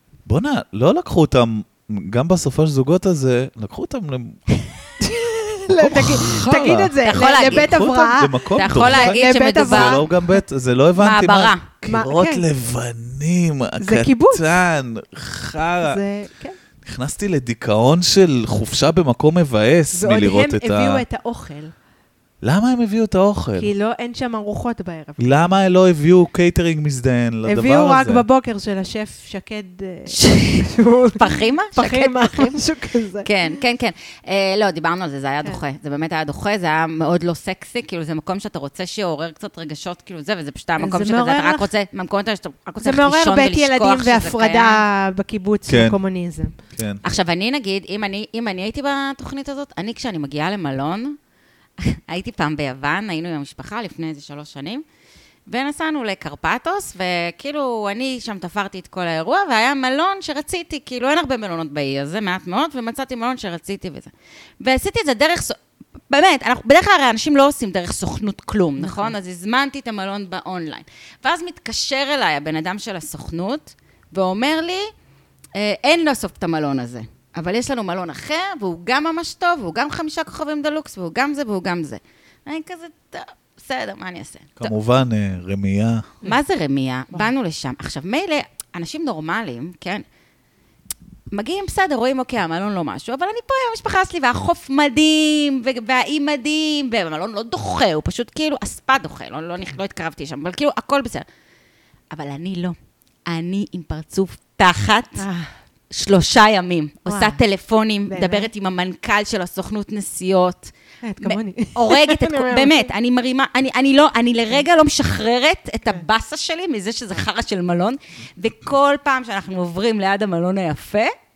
בואנה, לא לקחו אותם, גם בסופו של זוגות הזה, לקחו אותם למ- לא, תגיד- חרא. תגיד את זה, אתה יכול ל- להגיד. לבית לקחו אותם הבראה. למקום אתה יכול דוחה. להגיד לבית זה הבראה. שמדובר... לא גם בית, זה לא הבנתי. מה- מעברה. קירות מה- כן. לבנים, זה קיבוץ. הקטן, חרא. זה, כן. נכנסתי לדיכאון של חופשה במקום מבאס ועוד מלראות הם את ה... כן. הביאו את האוכל, למה הם הביאו את האוכל? כי לא, אין שם ארוחות בערב. למה לא הביאו קייטרינג מזדיין לדבר לא, הזה? הביאו רק בבוקר של השף שקד... אה, פחימה? פחימה, משהו כזה. כן, כן, כן. אה, לא, דיברנו על זה, זה היה כן. דוחה. זה באמת היה דוחה, זה היה מאוד לא סקסי, כאילו זה מקום שאתה רוצה שיעורר קצת רגשות, כאילו זה, וזה פשוט היה זה מקום שכזה, מעורר אתה רק לך- רוצה, מהמקומות האלה שאתה רק רוצה זה ללכת מעורר לישון בית ילדים ולשכוח שזה קיים. והפרדה בקיבוץ כן. של קומוניזם. כן. עכשיו, אני נגיד, אם אני, אם אני הייתי בתוכנית הזאת, אני כשאני מגיעה למלון, הייתי פעם ביוון, היינו עם המשפחה לפני איזה שלוש שנים, ונסענו לקרפטוס, וכאילו, אני שם תפרתי את כל האירוע, והיה מלון שרציתי, כאילו, אין הרבה מלונות באי הזה, מעט מאוד, ומצאתי מלון שרציתי וזה. ועשיתי את זה דרך... ס- באמת, אנחנו, בדרך כלל הרי אנשים לא עושים דרך סוכנות כלום, נכון? נכון? אז הזמנתי את המלון באונליין. ואז מתקשר אליי הבן אדם של הסוכנות, ואומר לי, אה, אין לו סוף את המלון הזה, אבל יש לנו מלון אחר, והוא גם ממש טוב, והוא גם חמישה כוכבים דלוקס, והוא גם זה והוא גם זה. אני כזה, טוב, בסדר, מה אני אעשה? טוב, כמובן, אה, רמייה. מה זה רמייה? באנו לשם. עכשיו, מילא, אנשים נורמליים, כן? מגיעים, בסדר, רואים, אוקיי, המלון לא משהו, אבל אני פה עם המשפחה שלי, והחוף מדהים, ו- והאי מדהים, והמלון לא דוחה, הוא פשוט כאילו, הספה דוחה, לא, לא, נכ- לא התקרבתי לשם, אבל כאילו, הכל בסדר. אבל אני לא. אני עם פרצוף תחת. אה. שלושה ימים, וואו. עושה טלפונים, באמת? מדברת עם המנכ"ל של הסוכנות נסיעות. אה, את כמוני. מ- הורגת את אני כל... אומרת. באמת, אני מרימה, אני, אני לא, אני לרגע לא משחררת את הבאסה שלי מזה שזה חרא של מלון, וכל פעם שאנחנו עוברים ליד המלון היפה,